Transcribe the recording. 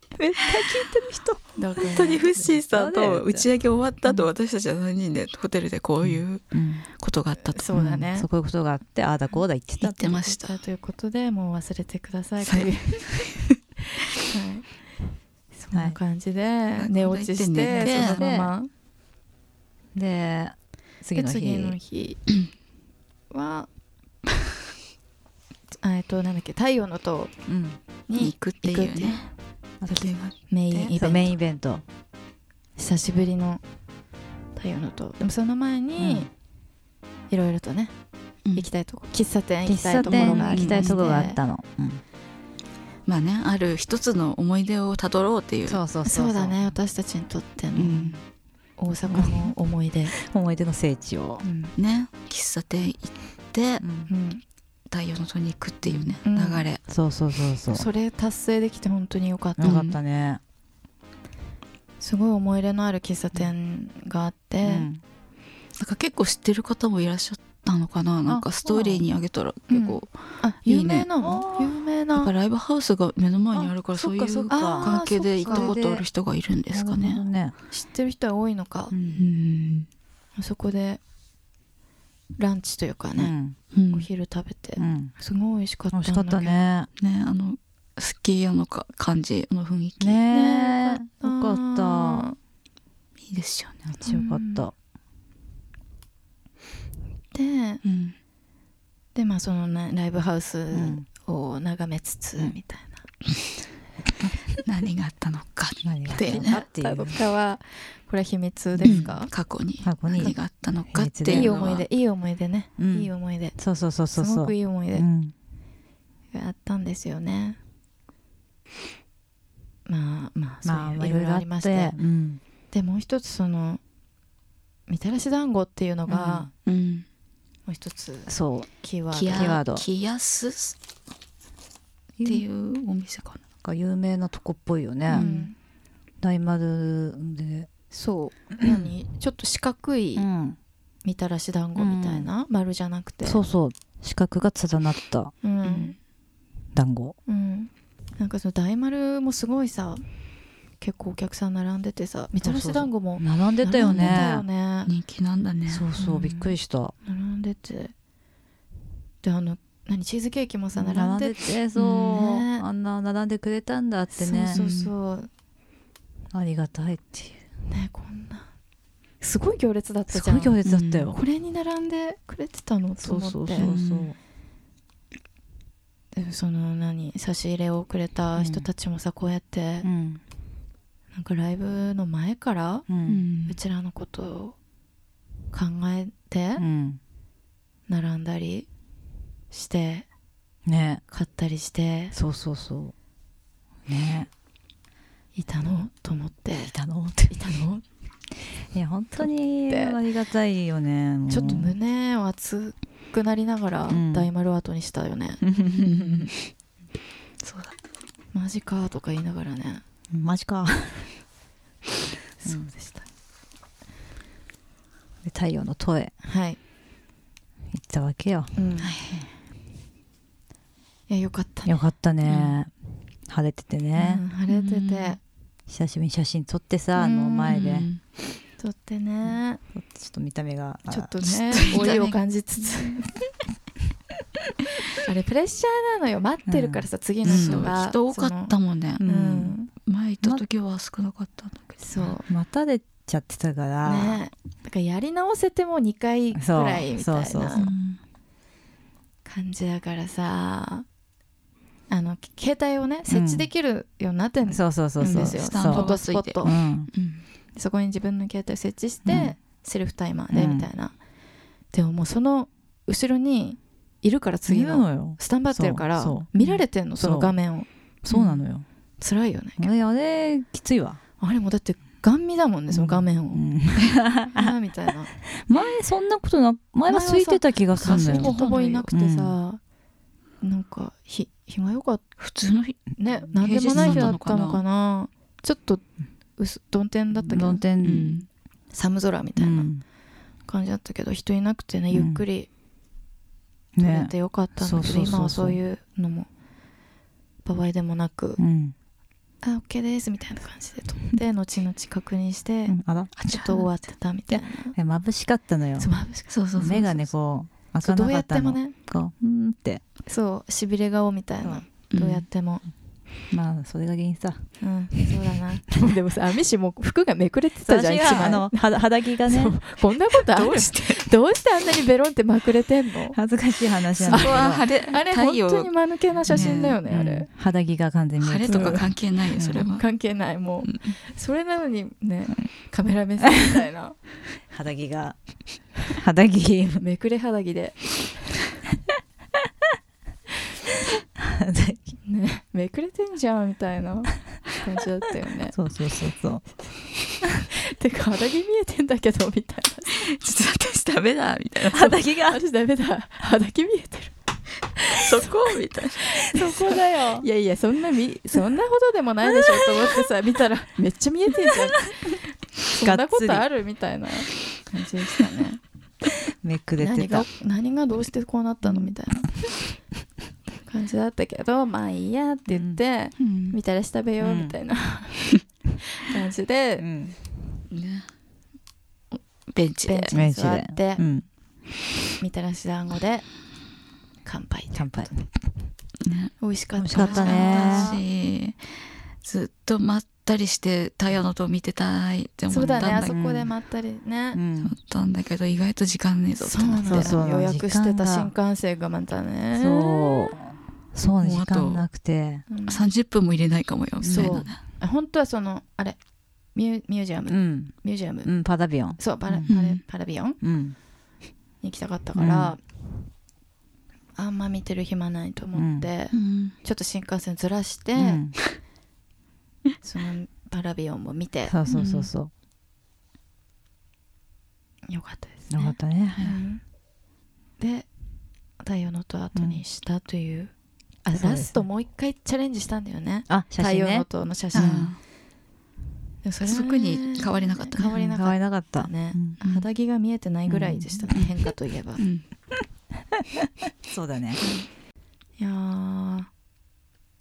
絶対聞いてる人本本当にフッシーさんそうだよとね打ち上げ終わった後私たちは3人でホテルでこういうことがあったとそうだね、んそういうことがあってああだこうだ言って言たってましたということでもう忘れてくださいはいこういうはいそこんな感じで寝落ちして寝てそのままで次ので日次の日は あえっとなんだっけ太陽の塔うん、にに行くっていう行くっていうねそれはメインイベンそうトメインイベント久しぶりの太陽の塔でもその前にいろいろとねうん行きたいとこ喫茶店行喫きたい茶ところ店があ行りきまたいしてとこがあったの、うんまあねある一つの思い出をたどろうっていうそうそうそうだね私たちにとってうのん大阪の思い出思い出の聖地をう、んね喫茶店行ってうん太陽の塔に行くっていうねうん流れそうそうそうそうそれ達成できて本当に良かったよかったね、すごい思い入れのある喫茶店があって、うんなんか結構知ってる方もいらっしゃったのかななんかストーリーにあげたら結構あい有いね名なのあー有名やっぱなライブハウスが目の前にあるからあそそっういかそっうか関係で行ったことあるで人がいるんですかね。ね知ってる人は多いのかう、うんんそこでランチというかうね、んうんお昼食べて、うんすごい美味しかった美んだ味けしどかったねねあのスキー屋のか感じあの雰囲気、ねねえよかったいいですよね。強かったでうんでまあそのねライブハウスうんを眺めつつ、うんみたいな何があったのか何があっっていうたのねかっていう他はこれは秘密ですか、過去に過去に何があったのかっていいいうの思はい出いい思い出ね、うんいい思い出そうそうそうそうすそごうくいい思い出うんがあったんですよね。まあままああそうまいあういろいいろいろろあありりままししててうんでもう一つそのみたらし団子っていうのが、うんもう一つそうキーワキーアキーワーヤドキヤススっていうお店かな。なんか有名なとこっぽいよね、ド。う、うん大丸で、そう何ちょっと四角いん、みたらし団子みたいな、丸じゃなくてそうそう四角が連なったううんん団子うん、なんかその大丸もすごいさ結構お客さん並んでてさみたらし団子も並んでたよね並んでたよね人気なんだね。そうそう、うんびっくりした並んでてであの何チーズケーキもさ並んでててそう、ねあんな並んでくれたんだってねそうそうそうありがたいっていうねこんなすごい行列だったすじゃごんい行列だったよ、これに並んでくれてたのとそう思ってそうそう思ってそうでその何差し入れをくれた人たちもさ、こうやってうんなんかライブの前からううんんうちらのことを考えてうん並んだりしてね買ったりしてそうそうそうねいたのと思っていたのっていたのいや本当にだってありがたいよねもうちょっと胸を熱くなりながらうん大丸アートにしたよね、そうだ。マジかとか言いながらねマジかそうでしたで太陽の塔へはい、行ったわけようんいやよかったねよかったね、晴れててね、うん晴れてて久しぶりに写真撮ってさあのうん前で、うんとってねちょっと見た目がちょっととね老いを感じつつあれプレッシャーなのよ待ってるからさ、次のそ人うが人多かったもんねそのううんん前行った時は少なかったんだけどそう待たれちゃってたから、ねだからやり直せても2回ぐらいみたいなそうそうそううん感じだからさあの携帯をね設置できるようになってんですよ、そうそうそうそうですよスフタォンドトがスつポッいてト、うんうんそこに自分の携帯を設置して、うんセルフタイマーでみたいな、でももうその後ろにいるから次次なののよスタンバってるからそうそう見られてんのその画面をそうなのよ、辛いよねあれあれきついわ、あれもうだってガン見だもんねその画面を、 あーみたいな前そんなことな前は空いてた気がするんだ前ほぼはよほぼいなくてさ、なんか日日が良かった普通の日ね、なんでもない日だったのか平日だったのかな。ちょっと薄曇天だったけど論、点、うん寒空みうたいなん感じだったけど、人いなくてね、うんゆっくり撮れねてよかったんだけど、そうそうそうそう今はそういうのも場合でもなく、うんあ、OK ですみたいな感じで撮って、後々確認してう、ん、あらあ、ちょっと終わってたみたいな。え眩しかったのよそう眩しかったそうそうそう目がねこう開かどなうかやっったてのもね、こううんってそう、しびれ顔みたいな、どうやっても。まあそれが原因さうん、そうだなでもさアミシも服がめくれてたじゃん私一が枚あのは肌着がね そうこんなことあるどうしてどうしてあんなにベロンってまくれてん の恥ずかしい話なそこんだけどは晴れあれ太本陽当に間抜けな写真だよねうんあれ、肌着が完全に晴れとか関係ないよそれ は、関係ないもう、それなのにねカメラ目線みたいな肌着が肌着めくれ肌着でねめくれてんじゃんみたいな感じだったよねそうそうそうそう てか肌着見えてんだけどみたいちょっと私ダメだみたいな肌着なが私ダメだ肌着見えてそこみたいなるそこだよいやいやそんなみそんなほどでもないでしょと思ってさ見たらめっちゃ見えてんじゃんそんなことあるみたいな感じでしたねめくれて何たが何がどうしてこうなったのみたいな感じだったけどまあいいやって言って、うんみたらし食べよううんみたいな感じうで、んねベンチベンでチに座っベンチてうんみたらし団子で乾杯乾杯ね美味しかった美味しかったしねずっとまったりして太陽の塔見てたいって思そっうただんねだあけそどこでまったりね、うん思ったんだけど意外と時間ねえぞってそうななっんてだよそうそう予約してた時新間幹線がまたねそうそもうう時あと間なくてうん30分も入れないかもよみたいなねあ本当はそのあれミュミュージアム、うんミュージアム、うんパダビオンそうパラ,、うんパラパラビオンうんに行きたかったから、あんま見てる暇ないと思って、うんちょっと新幹線ずらして、うんそのパラビオンも見てそうそうそうそよかったですうよかねっ。たねうんで太陽の塔後にしたという、あそうですねラストもう一回チャレンジしたんだよねあ写太真陽のね塔の写う真、んでもそれはね特に変わりなかったね変わりなかっなかったね、うんうん肌着が見えてないぐらいでしたね、変化といえば、ういんそうだねやー